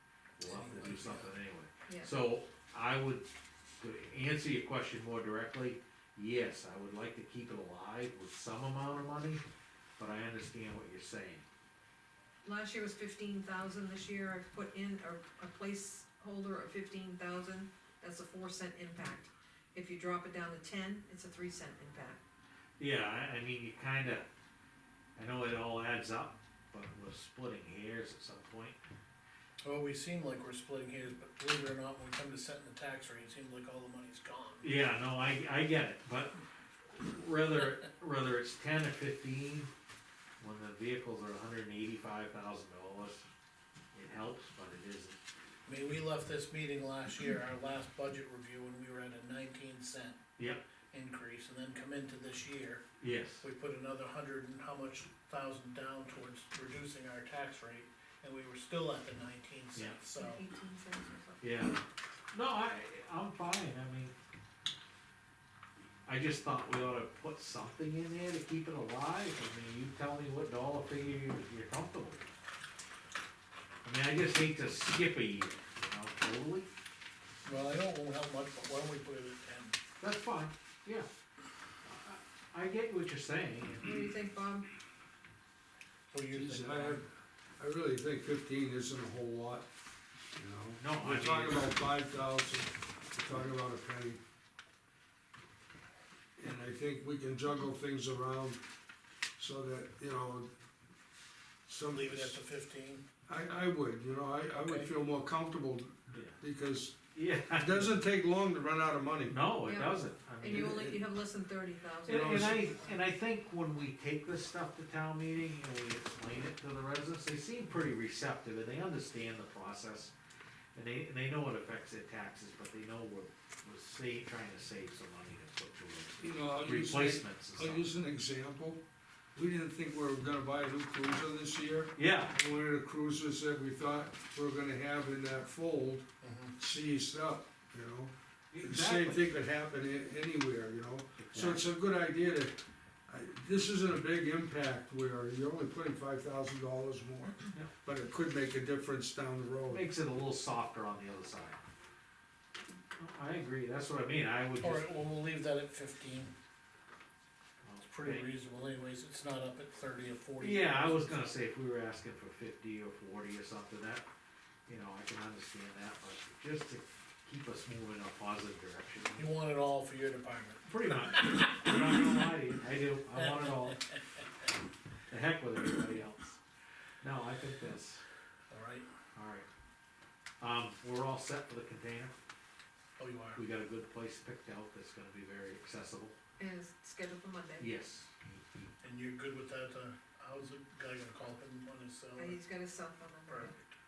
we'll have to do something anyway. yeah. So I would, to answer your question more directly, yes, I would like to keep it alive with some amount of money, but I understand what you're saying. Last year was fifteen thousand, this year I've put in a, a placeholder of fifteen thousand, that's a four cent impact. If you drop it down to ten, it's a three cent impact. Yeah, I, I mean, you kinda, I know it all adds up, but we're splitting hairs at some point. Well, we seem like we're splitting hairs, but believe it or not, when we come to setting the tax rate, it seems like all the money's gone. Yeah, no, I, I get it, but whether, whether it's ten or fifteen, when the vehicles are hundred and eighty-five thousand dollars, it helps, but it isn't. I mean, we left this meeting last year, our last budget review, and we were at a nineteen cent Yep. increase, and then come into this year, Yes, we put another hundred and how much thousand down towards reducing our tax rate, and we were still at the nineteen Yeah. cents, so. Eighteen cents or something. yeah, no, I, I'm fine, I mean, I just thought we ought to put something in there to keep it alive, I mean, you tell me what dollar figure you- you're comfortable with. I mean, I just hate to skip a year, you know, totally, Well, I know it won't help much, but why don't we put it at ten? that's fine, yeah. I- I I get what you're saying, What do you think, Bob? What do you Geez, think? I have- I really think fifteen isn't a whole lot, you know? No, I We're mean- talking about five thousand, we're talking about a penny. And I think we can juggle things around so that, you know, some. Leave it at the fifteen? I, I would, you know, I, I would Okay. feel more comfortable Yeah. because Yeah. it doesn't take long to run out of money. No, it Yeah. doesn't. I And mean, you only, you have less than thirty thousand. And, know, and I, and I think when we take this stuff to town meeting and we explain it to the residents, they seem pretty receptive and they understand the process. And they, and they know it affects their taxes, but they know we're, we're sa- trying to save some money to put You know, I'll towards use, I'll replacements and stuff. use an example. We didn't think we were gonna buy a new cruiser this year. Yeah, one of the cruisers that we thought we were gonna have in that fold Mm-hmm. seized up, you know? The same exactly. thing could happen a- anywhere, you know? So it's a good idea to, I, this isn't a big impact where you're only putting five thousand dollars more, Yeah. but it could make a difference down the road. Makes it a little softer on the other side. No, I agree, that's what I mean, I would just. Alright, well, we'll leave that at fifteen, it's pretty Okay. reasonable anyways, it's not up at thirty or forty. Yeah, I was gonna say if we were asking for fifty or forty or something, that, you know, I can understand that, but just to keep us moving in a positive You direction. want it all for your department. Pretty much, I'm not gonna lie to you, I do, I want it all. The heck with everybody else. No, I think that's, Alright, alright. Um, we're all set for the container, oh, you are. we got a good place picked out that's gonna be very accessible. And it's scheduled for Monday. Yes, And you're good with that, uh, how's the guy gonna call him on his cell? And Uh, he's got his cell phone number. Perfect.